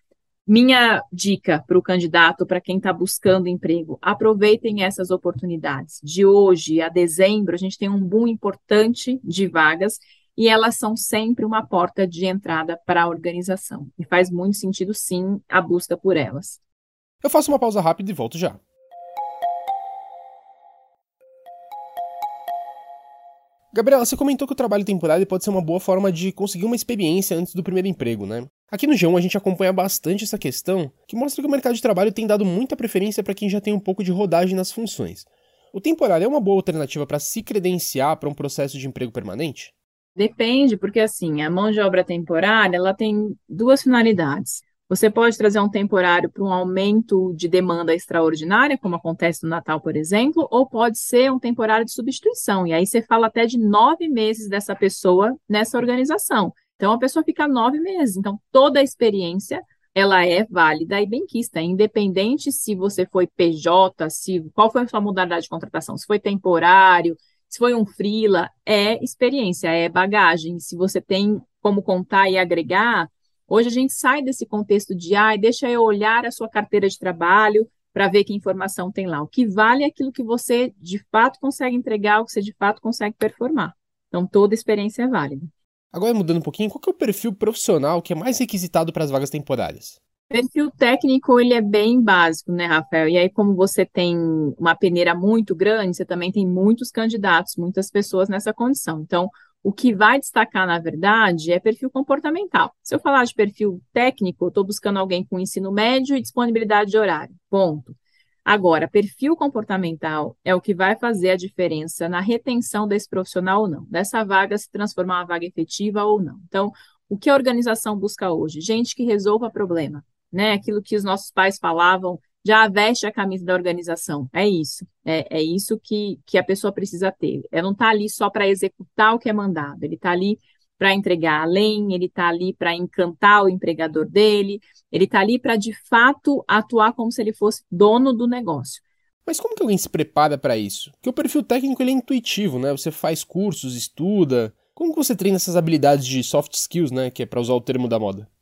minha dica para o candidato, para quem está buscando emprego, aproveitem essas oportunidades. De hoje a dezembro, a gente tem um boom importante de vagas e elas são sempre uma porta de entrada para a organização. E faz muito sentido, sim, a busca por elas. Eu faço uma pausa rápida e volto já. Gabriela, você comentou que o trabalho temporário pode ser uma boa forma de conseguir uma experiência antes do primeiro emprego, né? Aqui no G1 a gente acompanha bastante essa questão, que mostra que o mercado de trabalho tem dado muita preferência para quem já tem um pouco de rodagem nas funções. O temporário é uma boa alternativa para se credenciar para um processo de emprego permanente? Depende, porque assim, a mão de obra temporária, ela tem duas finalidades. Você pode trazer um temporário para um aumento de demanda extraordinária, como acontece no Natal, por exemplo, ou pode ser um temporário de substituição. E aí você fala até de nove meses dessa pessoa nessa organização. Então, a pessoa fica nove meses. Então, toda a experiência ela é válida e benquista, independente se você foi PJ, se qual foi a sua modalidade de contratação, se foi temporário, se foi um freela, é experiência, é bagagem. Se você tem como contar e agregar, hoje a gente sai desse contexto de, ai, ah, deixa eu olhar a sua carteira de trabalho para ver que informação tem lá. O que vale é aquilo que você de fato consegue entregar, o que você de fato consegue performar. Então, toda experiência é válida. Agora, mudando um pouquinho, qual é o perfil profissional que é mais requisitado para as vagas temporárias? Perfil técnico, ele é bem básico, né, Rafael? E aí, como você tem uma peneira muito grande, você também tem muitos candidatos, muitas pessoas nessa condição. Então, o que vai destacar, na verdade, é perfil comportamental. Se eu falar de perfil técnico, eu estou buscando alguém com ensino médio e disponibilidade de horário. Ponto. Agora, perfil comportamental é o que vai fazer a diferença na retenção desse profissional ou não, dessa vaga se transformar uma vaga efetiva ou não. Então, o que a organização busca hoje? Gente que resolva problema, né? Aquilo que os nossos pais falavam, já veste a camisa da organização. É isso. É, é isso que, que a pessoa precisa ter. Ela não está ali só para executar o que é mandado, ele está ali para entregar além, ele está ali para encantar o empregador dele, ele está ali para de fato atuar como se ele fosse dono do negócio. Mas como que alguém se prepara para isso? Porque o perfil técnico ele é intuitivo, né? Você faz cursos, estuda. Como que você treina essas habilidades de soft skills, né? Que é para usar o termo da moda?